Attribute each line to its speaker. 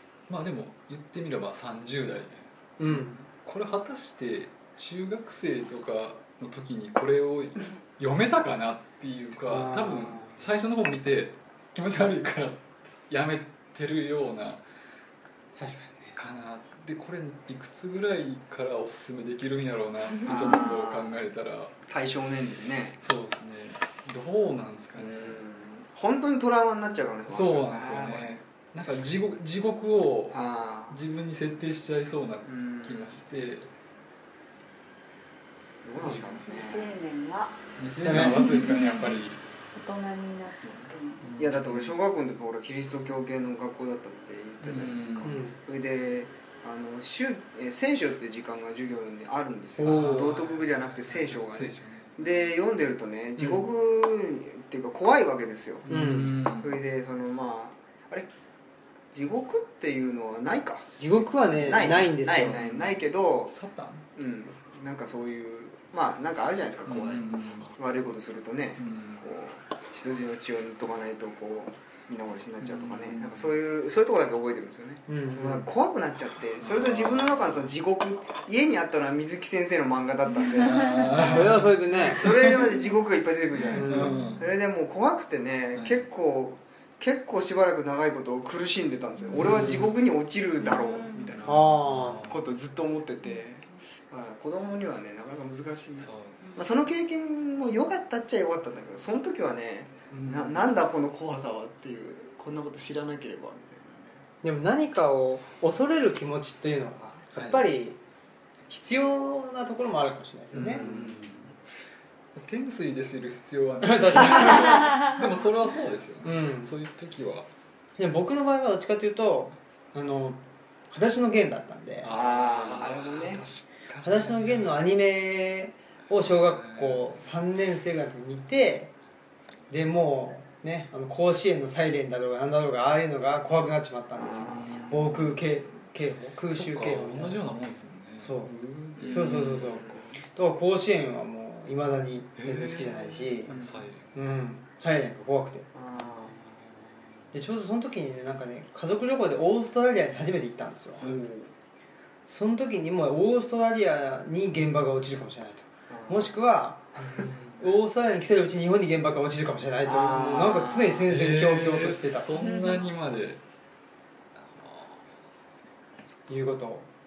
Speaker 1: まあでも言ってみれば30代じゃないですか
Speaker 2: うん
Speaker 1: これ果たして中学生とかの時にこれを読めたかなっていうか
Speaker 2: あー
Speaker 1: 多分最初の方見て気持ち悪いからやめてるような
Speaker 2: 確かにね
Speaker 1: かなでこれいくつぐらいからおすすめできるんやろうなってちょっと考えたら
Speaker 3: 対象年齢ね
Speaker 1: そうですねどうなんですか
Speaker 3: う
Speaker 1: ね
Speaker 3: ん本当にトラウマになっちゃうから
Speaker 1: そうなんですよねなんか地獄地獄を
Speaker 3: ああ
Speaker 1: 自分に設定しちゃいそうな
Speaker 3: うん
Speaker 1: 気がして
Speaker 3: どうなんだろう
Speaker 4: 未成
Speaker 3: ね
Speaker 4: 年は
Speaker 1: 2000年は暑いですかねやっぱり
Speaker 5: 大人になっ
Speaker 3: いやだって俺小学校の時俺キリスト教系の学校だったって言ったじゃないですか、
Speaker 1: う
Speaker 2: うん
Speaker 3: それであの週えー聖書って時間が授業にあるんです
Speaker 2: お
Speaker 3: よ
Speaker 2: ー
Speaker 3: 道徳じゃなくて聖書が
Speaker 1: 聖
Speaker 3: ね
Speaker 1: 書ね
Speaker 3: で読んでるとね地獄っていうか怖いわけですよ、
Speaker 2: うん
Speaker 3: それでそのまああれ地獄っていうのはないか
Speaker 2: 地獄はねないんですよ
Speaker 3: ないないないけど
Speaker 1: サタン
Speaker 3: うんなんかそういうまあなんかあるじゃないですか怖い、
Speaker 1: うん
Speaker 3: 悪いことするとね
Speaker 1: うん
Speaker 3: こう羊の血を抜かないとこう皆殺しになっちゃうとかね、
Speaker 1: うん
Speaker 3: なんかそういうそういうとこだけ覚えてるんですよね
Speaker 2: うん
Speaker 3: なんか怖くなっちゃってそれと自分の中のその地獄家にあったのは水木先生の漫画だったんで
Speaker 2: それはそれでね
Speaker 3: それまで地獄がいっぱい出てくるじゃないですか、
Speaker 1: うん
Speaker 3: それでもう怖くてね、
Speaker 1: うん
Speaker 3: 結構結構しばらく長いこと苦しんでたんですよ、俺は地獄に落ちるだろうみたいな
Speaker 2: あー
Speaker 3: ことをずっと思っててだから子供にはねなかなか難しい、
Speaker 1: そうです
Speaker 3: まあ、その経験も良かったっちゃ良かったんだけどその時はねななんだこの怖さはっていうこんなこと知らなければみ
Speaker 2: で
Speaker 3: たいなね
Speaker 2: も何かを恐れる気持ちっていうのがやっぱり必要なところもあるかもしれないですよね、
Speaker 1: 懸垂で知る必要はない
Speaker 2: 確か
Speaker 1: でもそれはそうですよ
Speaker 2: に、
Speaker 1: ね、
Speaker 2: うん、
Speaker 1: そういう時は
Speaker 2: でも僕の場合はどっちかというとあの「裸足の弦」だったんで
Speaker 3: あーなるほどね
Speaker 2: 「裸足の弦」のアニメを小学校3年生ぐらいの時に見てでもうねあの甲子園のサイレンだろうが何だろうがああいうのが怖くなっちまったんですよ防空警警報空襲警報みた
Speaker 1: 同
Speaker 2: い
Speaker 1: じ
Speaker 2: な
Speaker 1: ようなもんですもんね
Speaker 2: そう
Speaker 1: ーってい
Speaker 2: そうそうそうそうだから甲子園はもういまだに全然好きじゃないし、
Speaker 1: うんサイレン
Speaker 2: うんサイレンが怖くて
Speaker 3: あ
Speaker 2: でちょうどその時にねなんかね家族旅行でオーストラリアに初めて行ったんですよ
Speaker 3: ーうん
Speaker 2: その時にもうオーストラリアに原爆が落ちるかもしれないともしくはオーストラリアに来てるうちに日本に原爆が落ちるかもしれないと
Speaker 3: あー
Speaker 2: なんか常に先生に強々としてた
Speaker 1: えーそんなにまで
Speaker 2: ということを